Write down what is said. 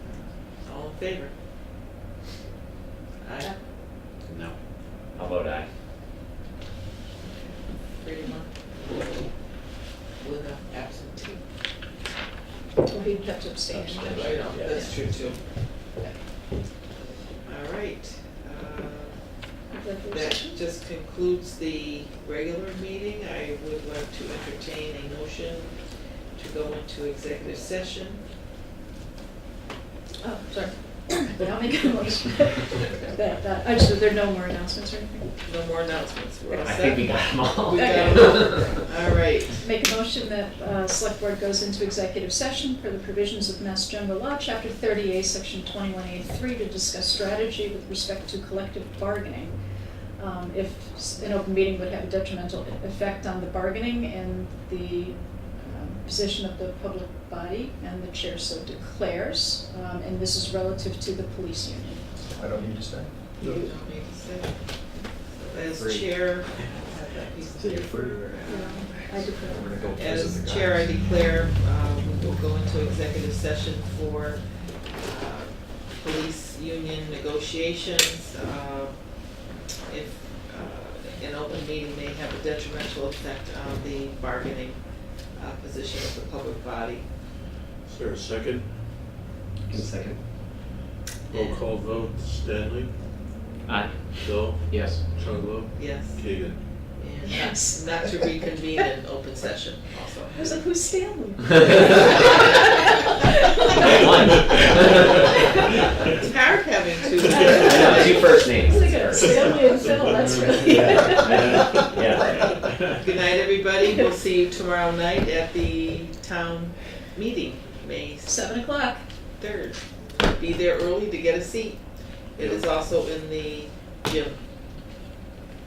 All in favor? Aye. No. I'll vote aye. Three to one. With an absentee. Well, he kept abstaining. Abstain. That's right, Yeah. That's true too. All right. uh, That just concludes the regular meeting. I would like to entertain a motion to go into executive session. Oh, sorry. But I'll make a motion. That, uh, I just, there are no more announcements or anything. No more announcements. We're all I think we set? got them all. We got 'em all. All right. Make a motion that uh, Select Board goes into executive session per the provisions of Mass General Law, Chapter 30A, Section 21A3, to discuss strategy with respect to collective bargaining. Um, If s- an open meeting would have a detrimental e- effect on the bargaining and the um, position of the public body, and the chair so declares, um, and this is relative to the police union. I don't need to say. You don't need to say. As chair, I have that piece of paper. Um, I declare. We're gonna go visit As the chair, I guys. declare, um, we'll go into executive session for uh, police union negotiations. Uh, If uh, an open meeting may have a detrimental effect on the bargaining uh, position of the public body. Is there a second? Second. Roll call vote, Stanley, Aye. Bill, Yes. Chunglo, Yes. Keegan. And Yes. Not to reconvene in open session also. I was like, who's Stanley? one. It's hard having two. No, two first names. It's like a Stanley and Phil, that's really. Yeah. Yeah. Good night, everybody. We'll see you tomorrow night at the town meeting, May Seven o'clock. third. Be there early to get a seat. It is also in the gym.